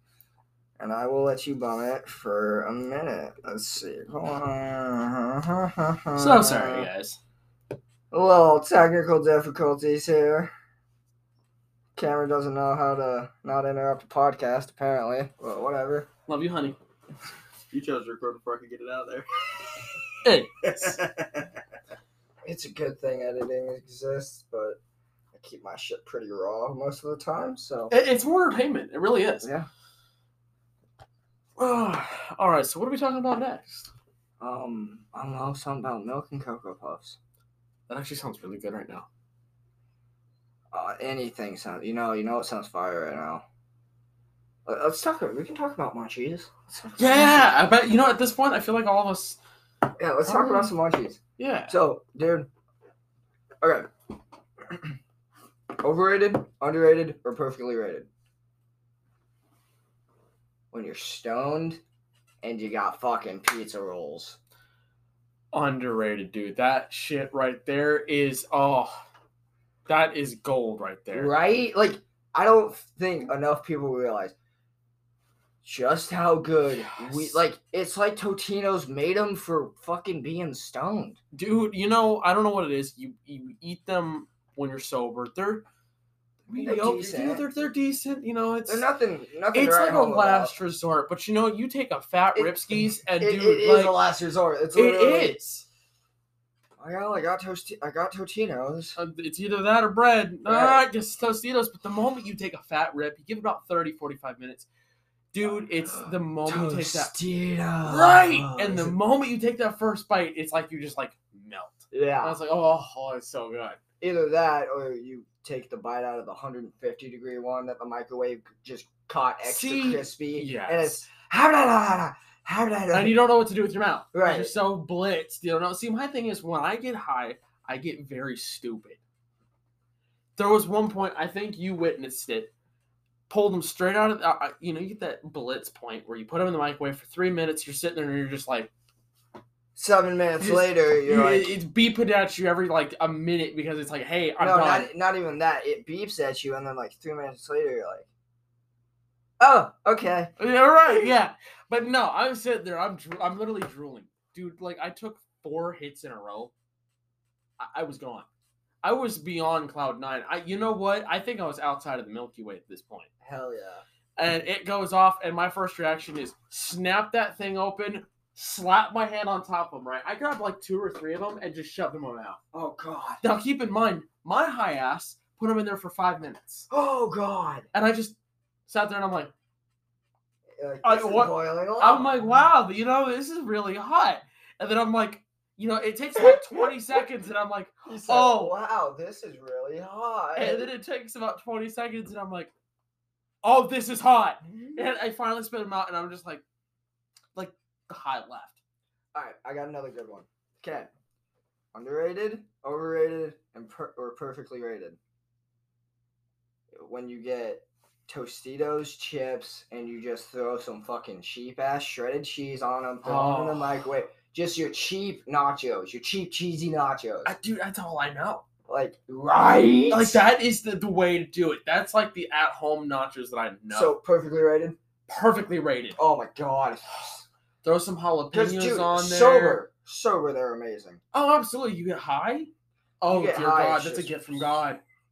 And I will let you bum it for a minute. Let's see. So So sorry, guys. A little technical difficulties here. Cameron doesn't know how to not interrupt a podcast, apparently. But whatever. Love you, honey. You chose to record before I could get it out there. Hey. It's a good thing editing exists, but I keep my shit pretty raw most of the time, so. It- it's more entertainment. It really is. Yeah. Ah, all right. So what are we talking about next? Um, I don't know, something about milk and Cocoa Puffs. That actually sounds really good right now. Uh, anything sounds, you know, you know what sounds fire right now. Let- Let's talk. We can talk about munchies. Let's talk about Yeah, I bet you know at this point I feel like all of us. munchies. yeah. Let's talk about some munchies. Yeah. So, dude. Okay. Overrated, underrated, or perfectly rated? When you're stoned and you got fucking pizza rolls. underrated, dude. That shit right there is oh, that is gold right there. Right? Like, I don't think enough people realize just how good we Yes. like. It's like Totino's made them for fucking being stoned. Dude, you know I don't know what it is. You you eat them when you're sober. They're They're mediocre. decent. Yeah, they're they're decent. You know it's They're nothing. Nothing. to it's write like a home about. last resort. But you know you take a fat It- Ripskis and It, dude it is like a last resort. It's literally, it is. Well, I got tosti- I got Totino's. Uh, It's either that or bread. Nah, Right. I guess Tostitos. But the moment you take a fat rip, you give it about 30, 45 minutes. Dude, it's the moment you take that Tostito. Ah, Right. And the moment you take that first bite, it's like you just like melt. And I yeah, was like, oh, oh, it's so good. either that or you take the bite out of the 150 degree one that the microwave just caught extra See? crispy. Yes. and it's how did I how did And you don't know what to do with your mouth. 'cause You're Right. so blitzed. You don't know. See, my thing is when I get high, I get very stupid. There was one point, I think you witnessed it. Pulled them straight out of, the, uh, you know, you get that blitz point where you put them in the microwave for three minutes. You're sitting there and you're just like, Seven minutes Just- later, you're you- like, it's beeping at you every like a minute because it's like, hey, I'm no, done. not, not even that. It beeps at you, and then like three minutes later, you're like, oh, okay. Yeah, right. Yeah, but no, I'm sitting there. I'm dro- I'm literally drooling, dude. Like I took four hits in a row. I, I was gone. I was beyond cloud nine. I, you know what? I think I was outside of the Milky Way at this point. Hell yeah. And it goes off, and my first reaction is snap that thing open, slap my hand on top of them. Right, I grabbed like two or three of them and just shoved them in my mouth. Oh god. Now keep in mind, my high ass put them in there for five minutes, Oh god. and I just sat there and I'm like. Like, I- this is Uh, what- boiling over. I'm like, wow, you know, this is really hot. And then I'm like, you know, it takes about 20 seconds, and I'm like, He said, oh. wow, this is really hot. and then it takes about 20 seconds, and I'm like, oh, this is hot. Mm. And I finally spit them out, and I'm just like, like the high left. All right, I got another good one. Okay, underrated, overrated, and per- or perfectly rated. When you get Tostitos chips and you just throw some fucking cheap ass shredded cheese on them, throw 'em in Oh. the microwave. Just your cheap nachos, your cheap cheesy nachos, I, dude, that's all I know. like right, Like, that is the, the way to do it. That's like the at home nachos that I know. So perfectly rated. perfectly rated. Oh my god, Throw some 'Cause, jalapenos dude, on there. sober, sober, they're amazing. Oh, absolutely. You get high. Oh get dear high, God, it's that's a just- gift from God.